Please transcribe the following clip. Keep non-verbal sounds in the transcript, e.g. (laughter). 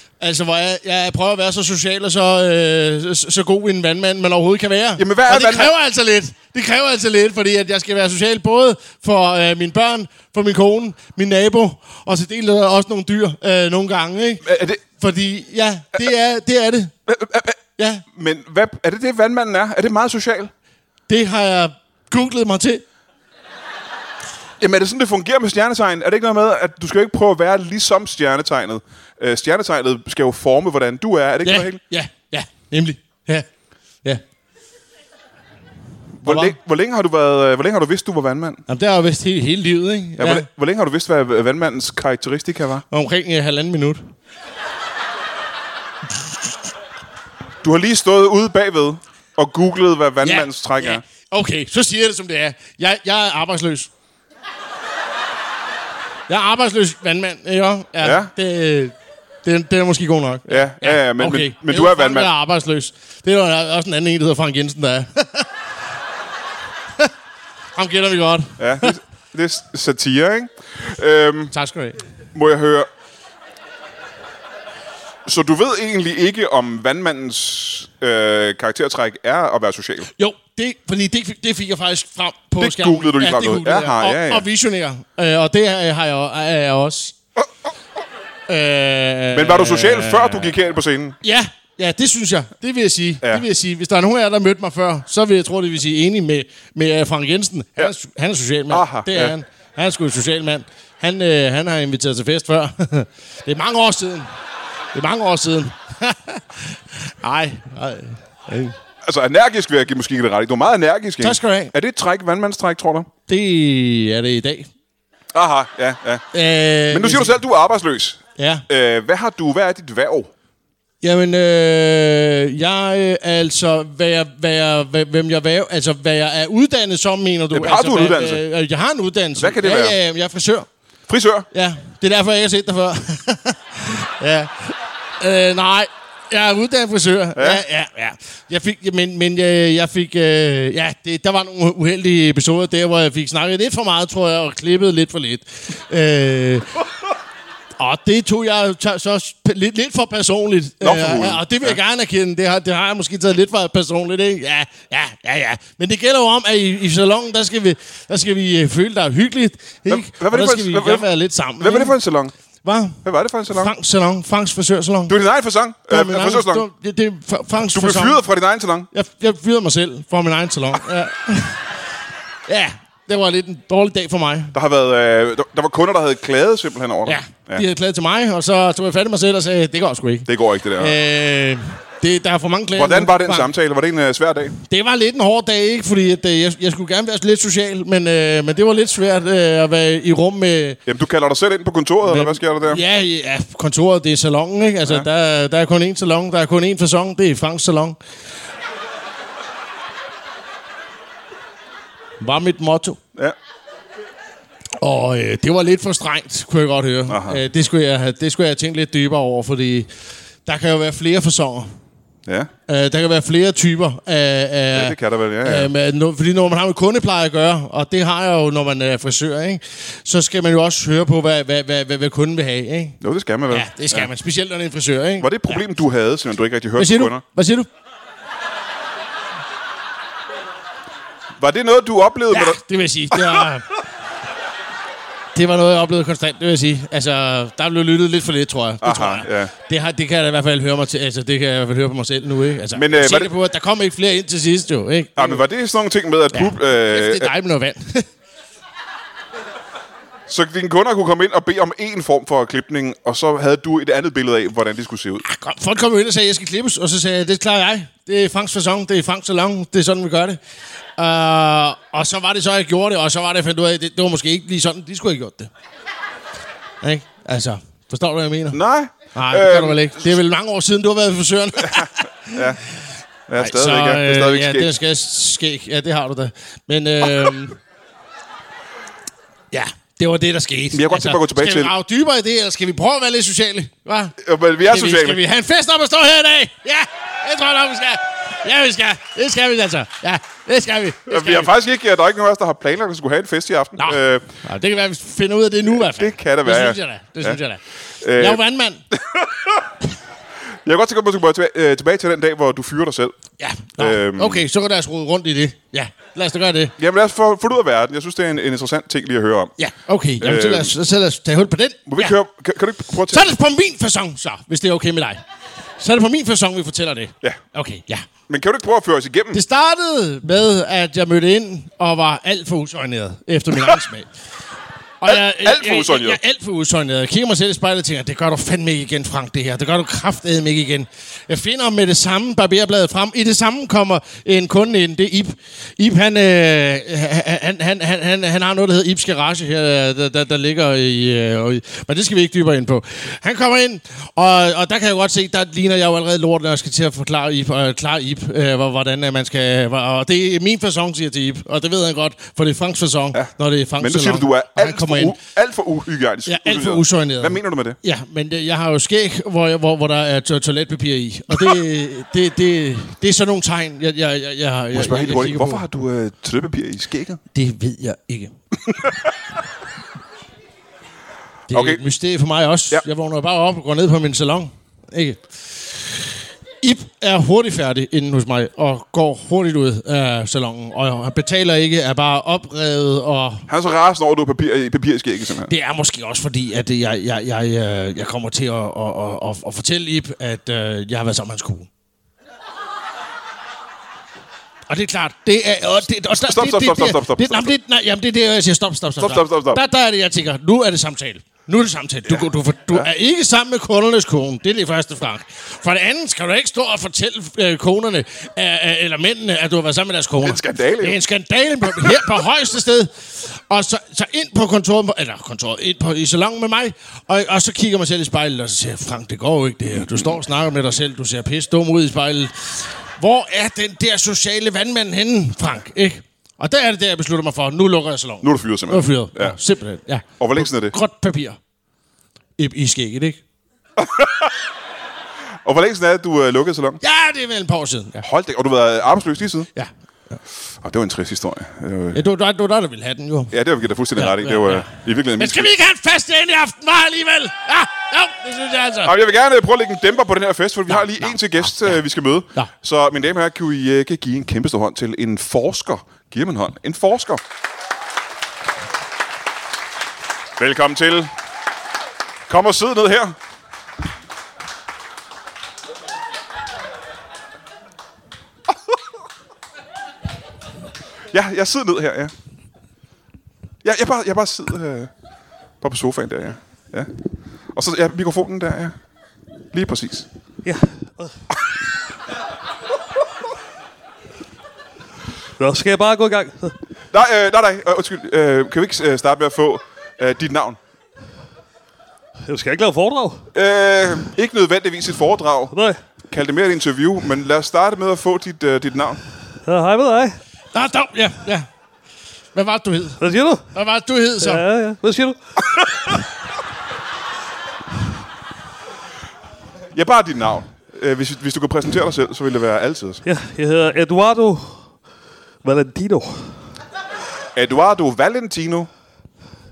Altså, hvor jeg, jeg prøver at være så social og så, øh, så, så god en vandmand, man overhovedet kan være. Jamen, hvad er og det vandmand? kræver altså lidt. Det kræver altså lidt, fordi at jeg skal være social både for øh, mine børn, for min kone, min nabo, og så del også nogle dyr øh, nogle gange, ikke? Er- Er det, Fordi, ja, det er det. Er det. Ja, men hvad, er det det, vandmanden er? Er det meget social? det har jeg googlet mig til. Jamen er det sådan, det fungerer med stjernetegn? Er det ikke noget med, at du skal jo ikke prøve at være ligesom stjernetegnet? Øh, stjernetegnet skal jo forme, hvordan du er. Er det ikke Ja, noget helt? ja, ja, nemlig. Ja, ja. Hvor, Hvor- længe, hvor, længe har du været, øh, hvor længe har du vidst, du var vandmand? Jamen, det har jeg vist hele, hele livet, ikke? Ja, ja. Hvor, læ- hvor længe har du vidst, hvad øh, vandmandens karakteristika var? Omkring øh, halvanden minut. Du har lige stået ude bagved og googlet, hvad vandmandens træk er. Okay, så siger jeg det, som det er. Jeg, jeg er arbejdsløs. Jeg er arbejdsløs vandmand, ikke? også? Ja. Ja. ja. Det, det, det er måske god nok. Ja, ja, ja, men- men- men du er Frank, vandmand. Jeg er arbejdsløs. Det er der også en anden en, der hedder Frank (laughs) Jensen, der er. Ham kender vi godt. Ja, det, det er satire, ikke? Øhm, Tak skal du have. må jeg høre... Så du ved egentlig ikke, om vandmandens øh, karaktertræk er at være social? Jo, det, fordi det, det fik jeg faktisk frem på Det skærmen. googlede du lige ja, frem det ud. googlede jeg. Jaha, og, ja, ja. og visionær. Øh, og det øh, har jeg, jo- er jeg også. Øh, Men var du social, før du gik herind på scenen? Ja, ja, det synes jeg. Det vil jeg sige. Ja. Ja. Det vil jeg sige. Hvis der er nogen af jer, der mødte mig før, så vil jeg tro, det vil sige enig med, med øh, Frank Jensen. Han, Ja. er, su- han er social mand. Aha, det er ja. han. Han er sgu en social mand. Han, øh, han har inviteret til fest før. (laughs) det er mange år siden. Det er mange år siden. (laughs) Nej, nej. Altså, energisk vil jeg give måske ikke det rette. Du er meget energisk, ikke? Tak skal du have. Er det et træk, vandmandstræk, tror du? Det er det i dag. Aha, ja, ja. Øh, Men nu siger du selv, at du er arbejdsløs. Ja. Øh, hvad har du? Hvad er dit værv? Jamen, øh, jeg øh, altså, hvad jeg, hvad jeg, hvad, hvem jeg, hvad, altså, hvad jeg er uddannet som, mener du? Jamen, har altså, du en hvad- uddannelse? Øh, jeg har en uddannelse. Hvad kan det ja, være? Ja, ja, jeg er frisør. Frisør? Ja, det er derfor, jeg ikke har set dig (laughs) før. ja. Øh, nej, jeg er uddannet frisør. Ja, ja, ja. Jeg fik, men, men jeg, jeg fik, øh, ja, det, der var nogle uheldige episoder der, hvor jeg fik snakket lidt for meget, tror jeg, og klippet lidt for lidt. øh, og det tog jeg t- så sp- lidt, lidt for personligt. Nå, for Øh, hulen. og det vil jeg gerne erkende. Det har, det har jeg måske taget lidt for personligt, ikke? Ja, ja, ja, ja. Men det gælder jo om, at i, i salongen, der skal vi, der skal vi øh, føle dig hyggeligt. Ikke? hvad var og det for der skal en- vi hvad- gerne hvad- være lidt sammen. Hvad var ikke? det for en salon? Hvad? Hvad var det for en salon? Franks salon. Franks frisørsalon. Du er din egen fasong. Det var Øh, min egen- frisørsalon. det var- Det, det er Fra- Franks Du blev facon. fyret fra din egen salon. Jeg, jeg fyrede mig selv fra min egen salon. Ja. (laughs) ja, det var lidt en dårlig dag for mig. Der, har været, øh, der, der var kunder, der havde klaget simpelthen over dig. Ja, de havde klaget til mig, og så tog jeg fat i mig selv og sagde, det går sgu ikke. Det går ikke, det der. Øh, det, der er for mange klager. Hvordan nu. var den Frank. samtale? Var det en øh, svær dag? Det var lidt en hård dag, ikke? Fordi at, øh, jeg, jeg skulle gerne være lidt social, men, øh, men det var lidt svært øh, at være i rum med, Jamen, du kalder dig selv ind på kontoret, eller hvad sker der der? Ja, ja, kontoret, det er salongen, ikke? Altså, ja. der, der er kun én salon, der er kun én fasong, det er Franks salon. Var mit motto. Ja. Og øh, det var lidt for strengt, kunne jeg godt høre. Aha. Øh, det, skulle jeg have, det skulle jeg have tænkt lidt dybere over, fordi der kan jo være flere fasonger. ja. Øh, der kan være flere typer af... af Ja, det kan der vel, ja, ja. Øhm, øh, nu- fordi når man har med kundepleje at gøre, og det har jeg jo, når man er frisør, ikke? så skal man jo også høre på, hvad, hvad, hvad, hvad, hvad kunden vil have. Ikke? Jo, det skal man vel. Ja, det skal ja. man. Specielt når det er en frisør, ikke? Var det et problem, du havde, selvom du ikke rigtig hørte Hvad siger på du? kunder? Hvad siger du? Var det noget, du oplevede? Ja, med dig? det vil jeg sige. Det var, det var noget, jeg oplevede konstant, det vil jeg sige. Altså, der blev lyttet lidt for lidt, tror jeg. Det Aha, tror jeg. ja. Det, har, det kan jeg da i hvert fald høre mig til. Altså, det kan jeg i hvert fald høre på mig selv nu, ikke? Altså, Men, Men, øh, øh, var sikker det- det... på, at der kom ikke flere ind til sidst, jo, ikke? Ja, Ah, men var det sådan nogle ting med, at du... Kæft, Øh, det er dejligt med noget vand. (laughs) så dine kunder kunne komme ind og bede om en form for klipning, og så havde du et andet billede af, hvordan det skulle se ud. Ah, Kom, Folk kom jo ind og sagde, at jeg skal klippes, og så sagde jeg, det klarer jeg. Det er Franks fasong, det er Franks salon, det er sådan, vi gør det. Uh, og så var det så, jeg gjorde det, og så var det, jeg fandt ud af, at det, det var måske ikke lige sådan, de skulle have gjort det. Ikke? Altså, forstår du, hvad jeg mener? Nej. Nej, det kan Øhm, du vel ikke. Det er vel mange år siden, du har været i frisøren. Ja, (laughs) stadigvæk, ja. Det er stadigvæk øh, ja, sket. det er skæg. skæg. Ja, det har du da. Men øh, (laughs) ja, det var det, der skete. Altså, jeg kunne godt tænke mig at gå tilbage skal til- vi rave dybere i det, eller skal vi prøve at være lidt sociale? Hva? Ja, men vi er skal, vi, sociale. skal vi have en fest om at stå her i dag? Ja, det tror jeg nok, vi skal. Ja, vi skal. Det skal vi altså. Ja, det skal vi. Det skal Vi har faktisk ikke, der er ikke nogen af os, der har planlagt, at vi skulle have en fest i aften. Nå. Øh, Nå, det kan være, at vi finder ud af det nu i hvert fald. det kan det være, Det synes ja. jeg da. Det Ja. Øh. synes jeg da. Jeg er jo vandmand. jeg kan godt tænke mig, at du skulle gå tilba- øh, tilbage til den dag, hvor du fyrer dig selv. Ja, (laughs) Nå, Øhm. okay, så kan lad os rode rundt i det. Ja, lad os da gøre det. Jamen lad os få, få det ud af verden. Jeg synes, det er en, en interessant ting lige at høre om. Ja, okay. Jamen, øh, så, lad os, så lad os tage hul på den. Må vi ja. ikke høre, kan, kan du ikke prøve at Så tage... er det på min fasong, så, hvis det er okay med dig. Så er det på min fasong, vi fortæller det. Ja. Okay, ja. Men kan du ikke prøve at føre os igennem? Det startede med, at jeg mødte ind og var alt for usøgneret, efter min egen smag. Og Alt- alt for Jeg, usøgneret? jeg, jeg, er alt for usøgneret. Jeg kigger mig selv i spejlet og tænker, det gør du fandme ikke igen, Frank, det her. Det gør du kraftedeme ikke igen. Jeg finder med det samme barberbladet frem. I det samme kommer en kunde ind, det er Ib. Ib, han, øh, han, han, han, han, han har noget, der hedder Ibs Garage her, øh, der, der, der ligger i, øh, og i... Men det skal vi ikke dybere ind på. Han kommer ind, og, og der kan jeg godt se, der ligner jeg jo allerede lort, når jeg skal til at forklare Ib, øh, klare Ib øh, hvor- hvordan øh, man skal... hvor- Og det er min façon, siger jeg til Ib. Og det ved han godt, for det er Franks façon, ja. når det er Franks Men nu siger du, salon. du er Og han alt for, kommer ind. u- alt for uhygiejnisk. Ja, alt for usøgneret. Hvad mener du med det? Ja, men det, jeg har jo skæg, hvor, jeg, hvor, hvor der er to- toiletpapir i. Og (laughs) det, det, det, det er sådan nogle tegn, jeg, jeg, jeg, jeg, jeg, Jeg jeg, spørger jeg, helt jeg hurtigt. kigger Hvorfor på. har du øh, tødepapir i skægget? Det ved jeg (laughs) ikke. det er Okay. okay. et mysterie for mig også. Ja. Ja. Jeg vågner bare op og går ned på min salon. Ikke? Ip er hurtigt færdig inden hos mig, og går hurtigt ud af salongen, og han betaler ikke, er bare oprevet, og Han er så rasende over, at du er papir, i papirskægget, simpelthen. det er måske også fordi, at jeg, jeg, jeg, øh, jeg kommer til at, at, at, at, at fortælle Ip, at øh, jeg har været sammen med hans kone. Og det er klart, det er... Og det, og stop, Stop, stop, stop, stop, stop, stop, Det, stop, nej, det, nej, jamen, det er det, jeg siger. Stop, stop, stop. Stop, stop, stop, stop. Der, der er det, jeg tænker. Nu er det samtale. Nu er det samtale. Du, ja. du, du, du ja. er ikke sammen med kundernes kone. Det er det første flag. For det andet skal du ikke stå og fortælle øh, konerne, øh, øh, eller mændene, at du har været sammen med deres kone. Det er en skandale, jo. Det er en skandale på, her på højeste sted. Og så, så ind på kontoret, eller kontoret, ind på, i salongen med mig, og, og så kigger jeg mig selv i spejlet, og så siger jeg, Frank, det går jo ikke det her. Du står og snakker med dig selv, du ser pisse dum ud i spejlet. Hvor er den der sociale vandmand henne, Frank? Ikke? Og der er det der, jeg beslutter mig for. Nu lukker jeg salongen. Nu er du fyret, Nu er jeg simpelthen. fyret. Ja. Ja. ja. Simpelthen, ja. Og hvor længe siden er det? Gråt papir. I, I skægget, ikke? Og hvor længe siden er det, du er lukket salon? Ja, det er vel en par år siden. Ja. Hold det, og du har været arbejdsløs lige siden? ja. Og det var en trist historie. Øh, ja du, du, du, der, der ville have den, jo. Ja, det var vi da fuldstændig Ja, ret i. Det ja, var ja. øh, i virkeligheden Men min skal skyld. vi ikke have en fast ende i aften, var alligevel? Ja, jo, det synes jeg altså. Og jeg vil gerne øh, prøve at lægge en dæmper på den her fest, for vi har lige nå, en til gæst, øh, vi skal møde. Nå. Så mine damer og herrer, kan vi øh, kan give en kæmpe stor hånd til en forsker. Giver man hånd? En forsker. Velkommen til. Kom og sid ned her. Ja, jeg sidder ned her, ja. Ja, jeg bare, jeg bare sidder øh, bare på sofaen der, ja. ja. Og så ja, mikrofonen der, ja. Lige præcis. Ja. Øh. Nå, skal jeg bare gå i gang? Nej, øh, nej, nej. Øh, undskyld. Øh, kan vi ikke øh, starte med at få øh, dit navn? Jeg skal ikke lave foredrag. Øh, ikke nødvendigvis et foredrag. Nej. Kald det mere et interview, men lad os starte med at få dit, øh, dit navn. Ja, hej med dig. Nå, dog, Ah, ja, ja. Hvad var det, du hed? Hvad siger du? Hvad var det, du hed så? Ja. Ja, ja. Hvad siger du? Ja, bare dit navn. Øh, hvis, hvis du kan præsentere dig selv, så vil det være altid. Ja, jeg hedder Eduardo Valentino. Eduardo Valentino.